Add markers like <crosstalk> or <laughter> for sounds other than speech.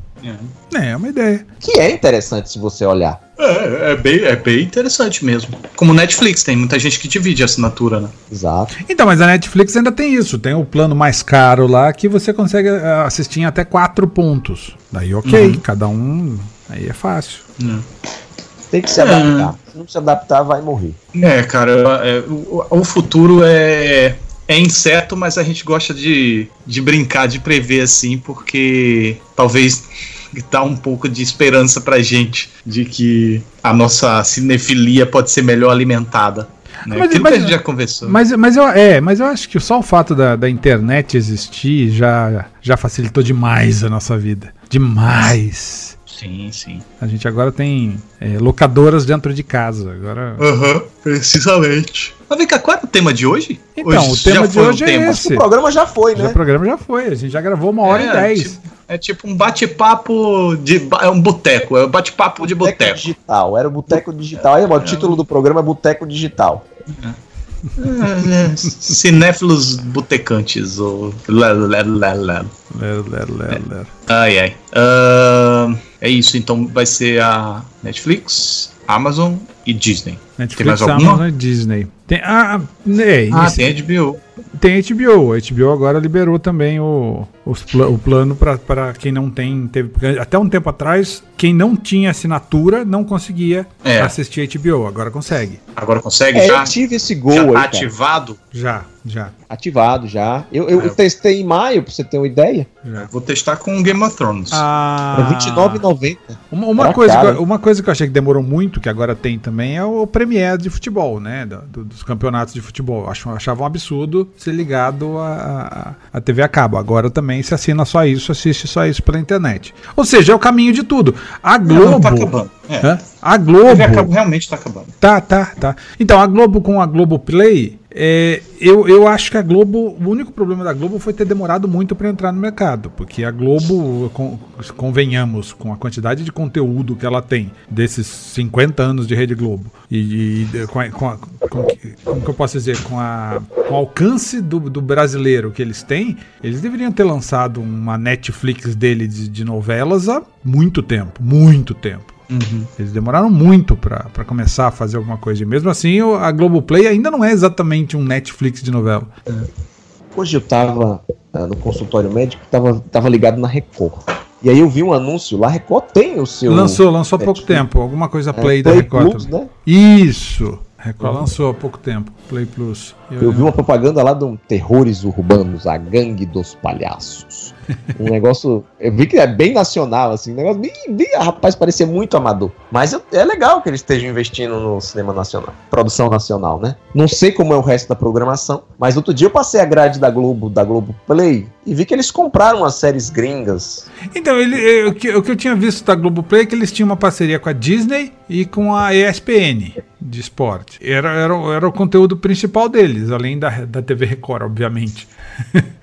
É. é uma ideia. Que é interessante se você olhar. É, é, bem, é bem interessante mesmo. Como Netflix, tem muita gente que divide a assinatura, né? Exato. Então, mas a Netflix ainda tem isso. Tem o plano mais caro lá que você consegue eh, assistir em até quatro pontos. Daí, ok, uhum. cada um. Aí é fácil. Uhum. Tem que se adaptar. Se não se adaptar, vai morrer. É, cara, é, o, o futuro é é incerto, mas a gente gosta de, de brincar, de prever assim, porque talvez dá um pouco de esperança pra gente de que a nossa cinefilia pode ser melhor alimentada. Né? Mas, mas, que a gente já conversou. Mas, mas, eu, é, mas eu acho que só o fato da, da internet existir já, já facilitou demais a nossa vida. Demais. Sim, sim. A gente agora tem é, locadoras dentro de casa. Agora. Aham, uhum, precisamente. Mas vem cá, qual é o tema de hoje? Então, hoje o tema de hoje um é tema. esse. O programa já foi, né? o programa já foi. A gente já gravou uma hora é, e dez. Tipo, é tipo um bate-papo de. É um boteco. É um bate-papo de boteco. digital. Era o boteco digital. Aí, o título do programa é Boteco Digital. É. É, cinéfilos botecantes, ou. Ai, ai. Uh, é isso, então vai ser a Netflix, Amazon e Disney. Netflix, tem mais alguma? Amazon e Disney. Tem, ah, é, ah tem HBO. Tem HBO. A HBO agora liberou também o, o plano para quem não tem. Teve, até um tempo atrás, quem não tinha assinatura não conseguia é. assistir HBO. Agora consegue. Agora consegue é, já? Eu tive esse gol já aí, tá ativado? Já, já. Ativado já. Eu, eu é. testei em maio, pra você ter uma ideia. Já. Vou testar com Game of Thrones. Ah, é R$29,90. Uma, uma coisa que eu, uma coisa que eu achei que demorou muito, que agora tem também, é o Premiere de futebol, né? Do, do, dos campeonatos de futebol. Eu achava um absurdo ser ligado a, a, a TV a cabo. Agora também se assina só isso, assiste só isso pela internet. Ou seja, é o caminho de tudo. A Globo. Não, tá acabando. É. A Globo. realmente está acabando. Tá, tá, tá. Então, a Globo com a Globo Play é, eu, eu acho que a Globo, o único problema da Globo foi ter demorado muito para entrar no mercado, porque a Globo, convenhamos, com a quantidade de conteúdo que ela tem desses 50 anos de Rede Globo e, e com, a, com, a, com, como que eu posso dizer, com, a, com o alcance do, do brasileiro que eles têm, eles deveriam ter lançado uma Netflix dele de, de novelas há muito tempo, muito tempo. Uhum. Eles demoraram muito para começar a fazer alguma coisa. E mesmo assim, a Globoplay ainda não é exatamente um Netflix de novela. É. Hoje eu tava uh, no consultório médico, tava, tava ligado na Record. E aí eu vi um anúncio lá, Record tem o seu. Lançou, lançou há pouco tempo. Alguma coisa Play é, da Record. Plus, né? Isso! Record lançou há pouco tempo, Play Plus. Eu, eu vi uma propaganda lá de um Terrores Urbanos, a gangue dos palhaços. um <laughs> negócio. Eu vi que é bem nacional, assim. Um negócio bem, bem rapaz, parecia muito amador. Mas é legal que eles estejam investindo no cinema nacional. Produção nacional, né? Não sei como é o resto da programação, mas outro dia eu passei a grade da Globo, da Globo Play, e vi que eles compraram as séries gringas. Então, ele, eu, o, que, o que eu tinha visto da Globo Play é que eles tinham uma parceria com a Disney e com a ESPN de esporte. Era, era, era o conteúdo principal deles, além da, da TV Record, obviamente. <laughs>